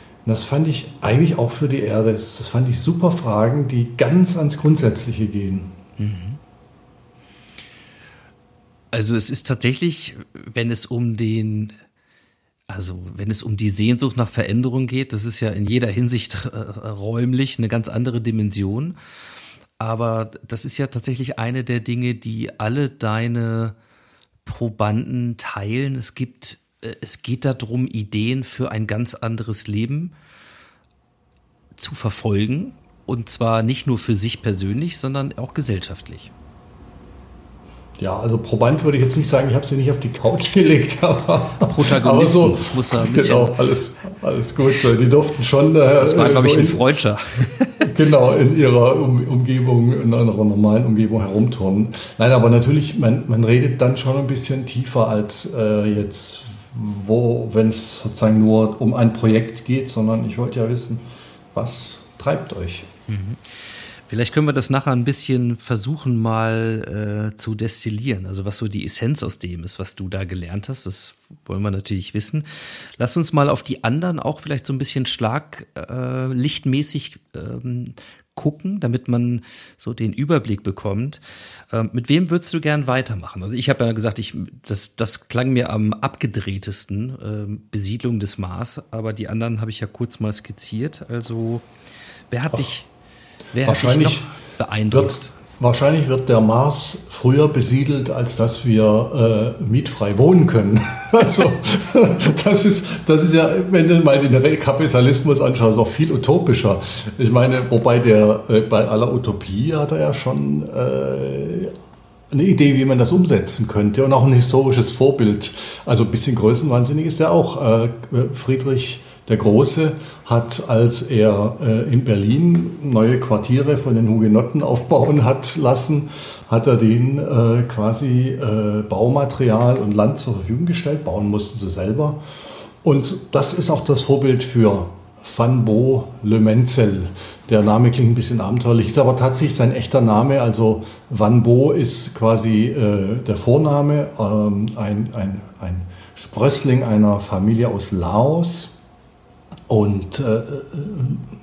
Und das fand ich eigentlich auch für die Erde, das fand ich super Fragen, die ganz ans Grundsätzliche gehen. Mhm. Also es ist tatsächlich, wenn es um den, also wenn es um die Sehnsucht nach Veränderung geht, das ist ja in jeder Hinsicht räumlich eine ganz andere Dimension. Aber das ist ja tatsächlich eine der Dinge, die alle deine Probanden teilen. Es gibt es geht darum, Ideen für ein ganz anderes Leben zu verfolgen. Und zwar nicht nur für sich persönlich, sondern auch gesellschaftlich. Ja, also Proband würde ich jetzt nicht sagen, ich habe sie nicht auf die Couch gelegt, aber Protagonist. so, ich muss da ein bisschen. Genau, alles, alles gut. Die durften schon. Äh, das war, glaube so ich, ein Freudscher. genau, in ihrer um Umgebung, in einer normalen Umgebung herumturnen. Nein, aber natürlich, man, man redet dann schon ein bisschen tiefer als äh, jetzt wo, wenn es sozusagen nur um ein Projekt geht, sondern ich wollte ja wissen, was treibt euch? Mhm. Vielleicht können wir das nachher ein bisschen versuchen mal äh, zu destillieren. Also was so die Essenz aus dem ist, was du da gelernt hast, das wollen wir natürlich wissen. Lass uns mal auf die anderen auch vielleicht so ein bisschen schlaglichtmäßig äh, ähm, gucken, damit man so den Überblick bekommt. Ähm, mit wem würdest du gern weitermachen? Also ich habe ja gesagt, ich, das, das klang mir am abgedrehtesten, äh, Besiedlung des Mars, aber die anderen habe ich ja kurz mal skizziert. Also wer hat Ach, dich, wer hat dich noch beeindruckt? Wahrscheinlich wird der Mars früher besiedelt, als dass wir äh, mietfrei wohnen können. also das ist, das ist ja, wenn du mal den Kapitalismus anschaust, auch viel utopischer. Ich meine, wobei der äh, bei aller Utopie hat er ja schon äh, eine Idee, wie man das umsetzen könnte und auch ein historisches Vorbild. Also ein bisschen größenwahnsinnig ist er auch. Äh, Friedrich der Große hat, als er äh, in Berlin neue Quartiere von den Hugenotten aufbauen hat lassen, hat er denen äh, quasi äh, Baumaterial und Land zur Verfügung gestellt. Bauen mussten sie selber. Und das ist auch das Vorbild für Van Bo Le Menzel. Der Name klingt ein bisschen abenteuerlich, ist aber tatsächlich sein echter Name. Also Van Bo ist quasi äh, der Vorname, ähm, ein, ein, ein Sprössling einer Familie aus Laos und äh,